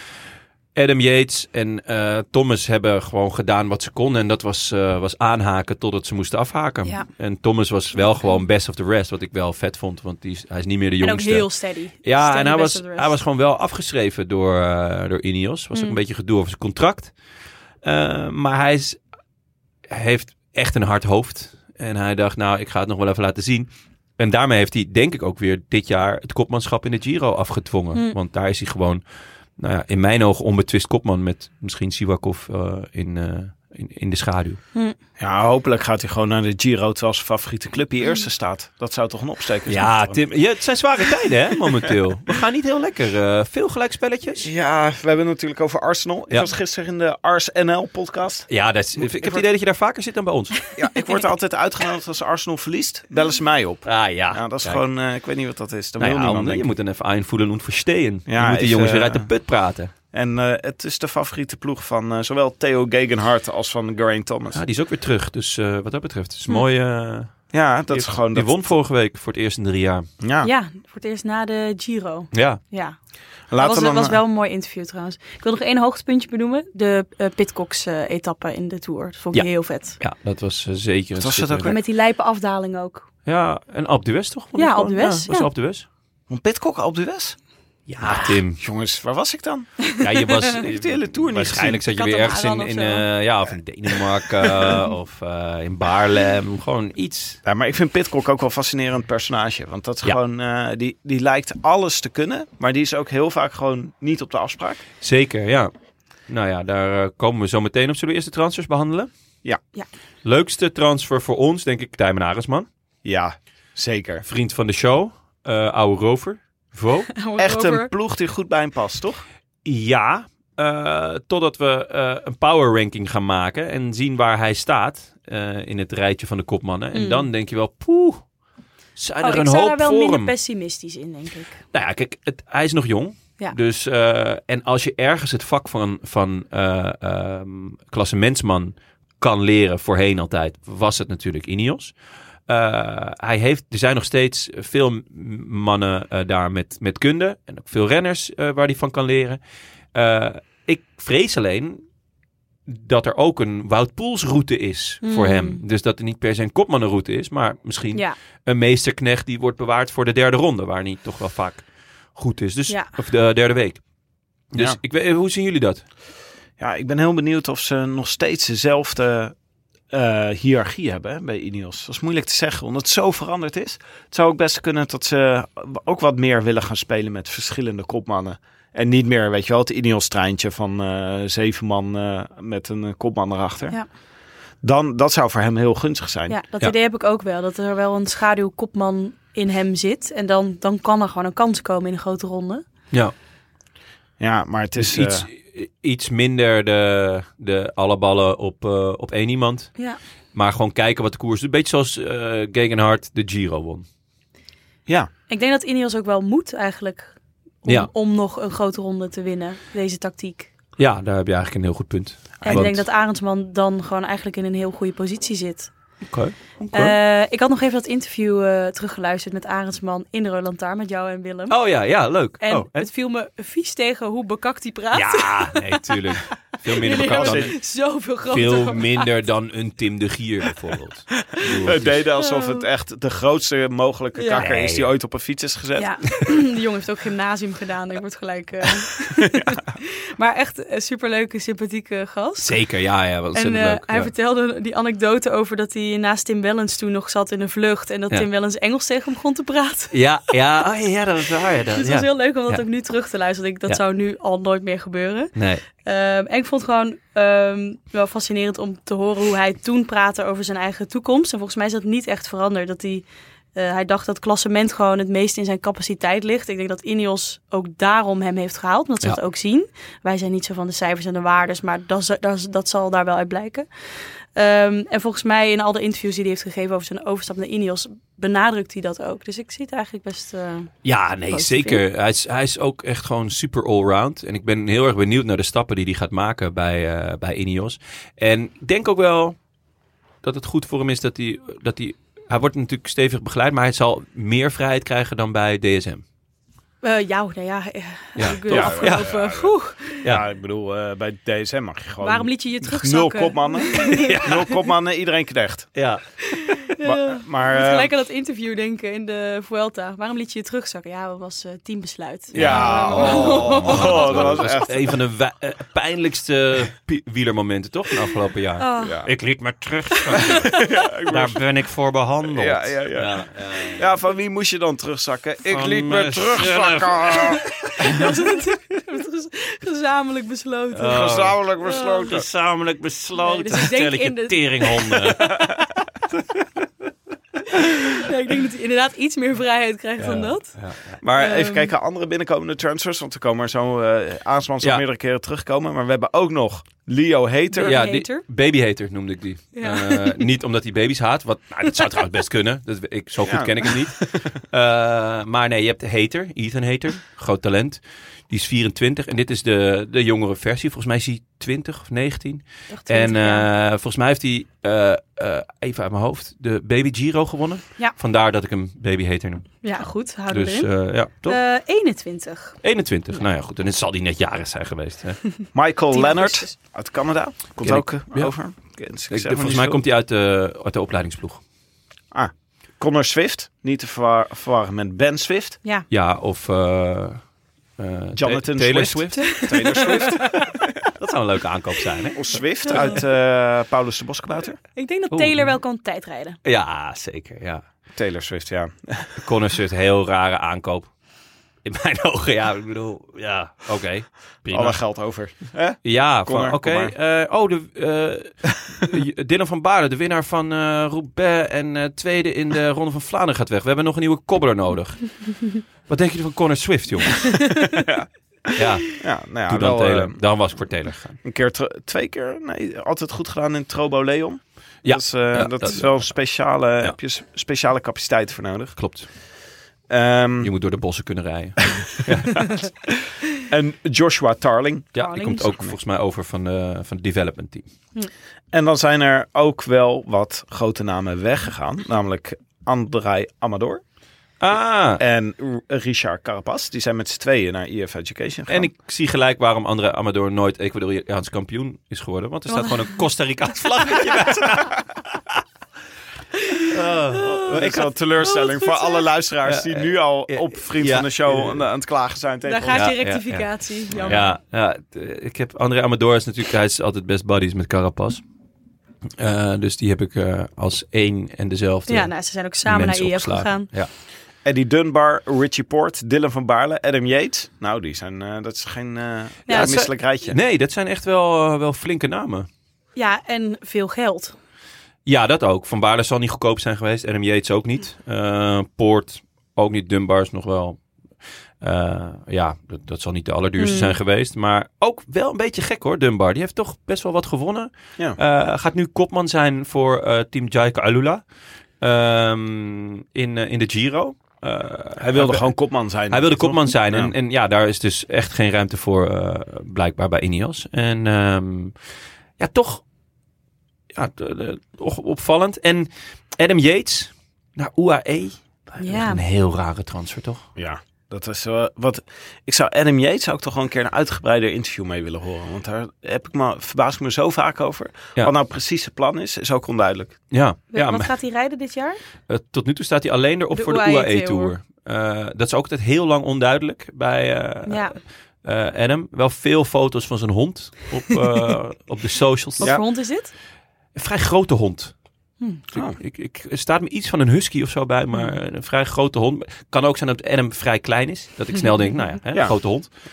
Adam Yates en eh, Thomas hebben gewoon gedaan wat ze konden. En dat was, eh, was aanhaken totdat ze moesten afhaken. Ja. En Thomas was wel gewoon best of the rest. Wat ik wel vet vond, want die is, hij is niet meer de en ook jongste. heel steady. ja, Steady en hij best was, of the rest. hij was gewoon wel afgeschreven door, eh, door Ineos. Was ook Mm. een beetje gedoe over zijn contract. Eh, maar hij is, hij heeft echt een hard hoofd. En hij dacht, nou, ik ga het nog wel even laten zien. En daarmee heeft hij, denk ik, ook weer dit jaar het kopmanschap in de Giro afgedwongen. Mm. Want daar is hij gewoon, nou ja, in mijn ogen onbetwist kopman. Met misschien Sivakov eh, in, eh, in, in de schaduw. Ja, hopelijk gaat hij gewoon naar de Giro terwijl zijn favoriete club hier eerste staat. Dat zou toch een opsteker zijn? Ja, voor hem? Tim, ja, het zijn zware tijden, hè, momenteel. We gaan niet heel lekker. eh, veel gelijkspelletjes. Ja, we hebben het natuurlijk over Arsenal. Ik Ja. was gisteren in de Ars NL podcast. Ja, dat is, ik heb het idee dat je daar vaker zit dan bij ons. Ja, ik word altijd uitgenodigd als Arsenal verliest. Bellen ze mij op. Ah ja. Ja, dat is Kijk. gewoon, eh, ik weet niet wat dat is. Dat Nou wil ja, niemand, Ander, denk je ik. moet dan even aanvoelen en verstehen. Ja, je moet die is, jongens weer eh, uit de put praten. En eh, het is de favoriete ploeg van eh, zowel Theo Gegenhardt als van Geraint Thomas. Ja, Ja, die is ook weer terug. Dus eh, wat dat betreft, het is mooi. eh, dat is die- gewoon... Die Hm. dat- won vorige week voor het eerst in drie jaar. Ja, Ja, voor het eerst na de Giro. Ja. Ja, dat laten was, we dan... eh, was eh, wel een mooi interview trouwens. Ik wil nog één hoogtepuntje benoemen. De eh Pitcox-etappe in de Tour. Dat vond ik Ja. heel vet. Ja, dat was eh, zeker een Wat was dat schitterende- ook En met die lijpe afdaling ook. Ja, en Alpe d'Huez toch? Vond ik Ja, gewoon- Alpe d'Huez, was ja. Alpe d'Huez. Won Pitcock op de West? Ja, Tim. Jongens, waar was ik dan? Ja, je was de hele tour niet Waarschijnlijk zat je weer ergens Katamaran in, in, of zo. eh, ja, of in Denemarken of eh, in Baarlem. Gewoon iets. Ja, maar ik vind Pitcock ook wel een fascinerend personage. Want dat is Ja. gewoon, eh, die, die lijkt alles te kunnen. Maar die is ook heel vaak gewoon niet op de afspraak. Zeker, ja. Nou ja, daar eh, komen we zo meteen op. Zullen we eerst de transfers behandelen? Ja. Ja. Leukste transfer voor ons, denk ik, Tijmen Aresman. Ja, zeker. Vriend van de show. eh oude rover. Vo. Echt een ploeg die goed bij hem past, toch? Ja, eh, totdat we eh, een power ranking gaan maken en zien waar hij staat eh, in het rijtje van de kopmannen. En Mm. dan denk je wel, poeh, zijn Oh, er ik een sta hoop daar wel voor minder hem. pessimistisch in, denk ik. Nou ja, kijk, het, hij is nog jong. Ja. Dus, eh, en als je ergens het vak van, van eh ehm klassementsman kan leren, voorheen altijd, was het natuurlijk Ineos. Eh, hij heeft, er zijn nog steeds veel m- mannen eh, daar met, met kunde. En ook veel renners eh, waar hij van kan leren. Eh, ik vrees alleen dat er ook een Wout Poels route is voor Hmm. hem. Dus dat er niet per se een kopmannenroute is, maar misschien Ja, een meesterknecht die wordt bewaard voor de derde ronde, waar niet toch wel vaak goed is. Dus, Ja. Of de derde week. Dus Ja. ik weet, hoe zien jullie dat? Ja, ik ben heel benieuwd of ze nog steeds dezelfde eh, hiërarchie hebben hè, bij Ineos. Dat is moeilijk te zeggen, omdat het zo veranderd is. Het zou ook best kunnen dat ze ook wat meer willen gaan spelen met verschillende kopmannen. En niet meer, weet je wel, het Ineos-treintje van eh, zeven man eh, met een eh, kopman erachter. Ja. Dan, dat zou voor hem heel gunstig zijn. ja, dat Ja. idee heb ik ook wel. Dat er wel een schaduwkopman in hem zit. En dan, dan kan er gewoon een kans komen in een grote ronde. Ja, Ja, maar het is... dus iets, eh, iets minder de, de alle ballen op, eh, op één iemand. Ja. Maar gewoon kijken wat de koers doet. Een beetje zoals eh Gegenhard de Giro won. ja, Ik denk dat Ineos ook wel moet eigenlijk. Om, Ja. om nog een grote ronde te winnen, deze tactiek. Ja, daar heb je eigenlijk een heel goed punt. En ik denk dat Arendsman dan gewoon eigenlijk in een heel goede positie zit. Oké. Eh, ik had nog even dat interview eh, teruggeluisterd met Arendsman in Roland Taar met jou en Willem. Oh ja, ja, leuk. En oh, en- het viel me vies tegen hoe bekakt hij praat. Ja, nee, tuurlijk. Veel minder, Jullie bekend hebben dan, het zoveel groter veel gemaakt. minder dan een Tim de Gier bijvoorbeeld. Ik bedoel, het het is- deden alsof het echt de grootste mogelijke Ja. kakker is die ooit op een fiets is gezet. Ja, de jongen heeft ook gymnasium gedaan. Ik word gelijk... eh, maar echt een superleuke, sympathieke gast. Zeker, ja, ja. wat En ontzettend eh, leuk. hij ja. vertelde die anekdote over dat hij naast Tim Wellens toen nog zat in een vlucht. En dat Ja. Tim Wellens Engels tegen hem begon te praten. Ja, ja, oh, ja, ja, dat is waar. Ja, dat, Dus het ja. was heel leuk om dat Ja. ook nu terug te luisteren. want Ik, dat Ja. zou nu al nooit meer gebeuren. Nee, Ehm, en ik vond het gewoon ehm, wel fascinerend om te horen hoe hij toen praatte over zijn eigen toekomst. En volgens mij is dat niet echt veranderd. Dat hij, eh, hij dacht dat klassement gewoon het meest in zijn capaciteit ligt. Ik denk dat Ineos ook daarom hem heeft gehaald, omdat ze Ja. dat ook zien. Wij zijn niet zo van de cijfers en de waardes, maar dat, z- dat, z- dat zal daar wel uit blijken. Ehm, en volgens mij in al de interviews die hij heeft gegeven over zijn overstap naar Ineos, benadrukt hij dat ook. Dus ik zie het eigenlijk best... eh, ja, nee Positief. zeker. Hij is, hij is ook echt gewoon super allround. En ik ben heel erg benieuwd naar de stappen die hij gaat maken bij, eh, bij Ineos. En ik denk ook wel dat het goed voor hem is dat hij... Dat hij hij wordt natuurlijk stevig begeleid, maar hij zal meer vrijheid krijgen dan bij DSM. eh, ja, nou ja, eh, Ja, ik wil toch? afgelopen... Oeh, Ja. Ja, ik bedoel, eh, bij DSM mag je gewoon... waarom liet je je Nul terugzakken? kopmannen. Nul kopmannen, iedereen knecht. Ja, Maar, maar, Ik moet eh, gelijk aan dat interview denken in de Vuelta. Waarom liet je je terugzakken? Ja, dat was eh, teambesluit. Ja, oh, dat was echt. een van de wij- eh, pijnlijkste pi- wielermomenten, toch, van afgelopen jaar? Ah, Ja. Ik liet me terug. Daar ben ik voor behandeld. Ja, ja, ja. ja. Ja, van wie moest je dan terugzakken? Ik Van eh, liet me mezelf. terugzakken. Gezamenlijk besloten. Eh, Oh. Gezamenlijk besloten. Gezamenlijk besloten. Nee, dus ik denk Stelletje in de- teringhonden. Nee, ik denk dat hij inderdaad iets meer vrijheid krijgt dan dat. Maar even Ehm. kijken, andere binnenkomende transfers. Want er komen er zo eh Aansman zal Ja. meerdere keren terugkomen. Maar we hebben ook nog Leo Heter. Ja, Babyhater. die, babyhater noemde ik die. Ja. Eh, niet omdat hij baby's haat. Wat, nou, dat zou trouwens best kunnen. Dat, ik, zo goed Ja. ken ik hem niet. Eh, maar nee, je hebt Hater, Ethan Hater. Groot talent. Die is 24 en dit is de, de jongere versie. Volgens mij is hij 20 of 19. Dacht En 20 jaar. eh, volgens mij heeft hij, eh, eh, even uit mijn hoofd, de Baby Giro gewonnen. Ja. Vandaar dat ik hem Baby Hater noem. ja, goed, houden we Dus erin. eh, ja, toch? Eh, 21. 21. Nou ja, goed. En het zal die net jarig zijn geweest. Hè. Michael 10 Leonard augustus. uit Canada. Komt Ken ik. ook eh, Ja. over. Ken- ik Ik, zeg maar volgens niet mij veel. komt hij uit de, uit de opleidingsploeg. Ah, Connor Swift. Niet te verwar- verwarren met Ben Swift. Ja, Ja, of eh, eh, Jonathan Ta- Taylor Swift. Swift. Taylor Swift. Dat zou een leuke aankoop zijn, hè? Of Swift uit eh, Paulus de Boskabouter. Ik denk dat Oeh. Taylor wel kan tijdrijden. Ja, zeker. Ja. Taylor Swift, ja. Connor Swift, heel rare aankoop. In mijn ogen, ja. Ik bedoel, ja, oké. prima. Alle geld over. Eh? Ja, Oh, Kom van maar, oké. kom eh, oh, de, eh, Dylan van Baarden, de winnaar van eh Roubaix en eh, tweede in de Ronde van Vlaanderen gaat weg. We hebben nog een nieuwe kobbeler nodig. Wat denken jullie van Connor Swift, jongens? ja, Ja, nou ja, doe dan wel, Taylor. eh, dan was ik voor Taylor gegaan. een keer, ter- twee keer, nee, altijd goed gedaan in Trobo Leon. Ja. Dat is, eh, Ja, dat dat- is wel een speciale, Ja. heb je s- speciale capaciteit voor nodig. Klopt. Ehm, Je moet door de bossen kunnen rijden. en Joshua Tarling. Ja, die komt ook volgens mij over van, eh, van het development team. En dan zijn er ook wel wat grote namen weggegaan. Namelijk Andrei Amador Ah, en R- Richard Carapaz. Die zijn met z'n tweeën naar EF Education gegaan. en ik zie gelijk waarom André Amador nooit Ecuadoriaans kampioen is geworden. Want er staat gewoon een Costa Ricaans vlaggetje bij. Dat is wel een Oh, teleurstelling voor alle luisteraars die nu al ja, op Vriend ja. van de Show aan, aan het klagen zijn tegen Daar gaat je Ja, ja, ja. rectificatie. Jammer. Ja, ja t- eh, ik heb André Amador is natuurlijk, hij is altijd best buddies met Carapaz. Eh, dus die heb ik eh, als één en dezelfde. Ja, nou, ze zijn ook samen naar mens IF opgeslagen. gegaan. Ja. ons. Eddie Dunbar, Richie Port, Dylan van Baarle, Adam Yates. Nou, die zijn, eh, dat is geen eh, Ja, een misselijk rijtje. Nee, dat zijn echt wel, eh, wel flinke namen. Ja, en veel geld. Ja, dat ook. Van Baarle zal niet goedkoop zijn geweest. Adam Yates ook niet. Eh, Poort ook niet. Dunbar is nog wel. Eh, ja, dat, dat zal niet de allerduurste Hmm. zijn geweest. Maar ook wel een beetje gek hoor, Dunbar. Die heeft toch best wel wat gewonnen. Ja. Eh, gaat nu kopman zijn voor eh, team Jaika Alula. Ehm, in, eh, in de Giro. Eh, Hij wilde gewoon kopman zijn. Hij wilde kopman zijn. Ja. En, en ja, daar is dus echt geen ruimte voor eh, blijkbaar bij Ineos. En ehm, ja, toch ja, de- de- toch opvallend. En Adam Yates naar UAE. Ja. Een heel rare transfer, toch? Ja, dat is eh, wat. Ik zou Adam Yates zou ik toch wel een keer een uitgebreider interview mee willen horen. Want daar heb ik me, verbaas ik me zo vaak over. Ja. Wat nou precies het plan is, is ook onduidelijk. Ja, Weet je ja wat maar, gaat hij rijden dit jaar? eh, tot nu toe staat hij alleen erop De E voor de UAE UAE-tour. Tour. Eh, dat is ook altijd heel lang onduidelijk bij eh, ja, eh, Adam. Wel veel foto's van zijn hond op, eh, op de socials. wat ja. voor hond is dit? Een vrij grote hond. Hm. Dus Oh. Ik, ik, er staat me iets van een husky of zo bij, maar een vrij grote hond. Kan ook zijn dat Adam vrij klein is. Dat ik snel denk, nou ja, hè, Ja. grote hond.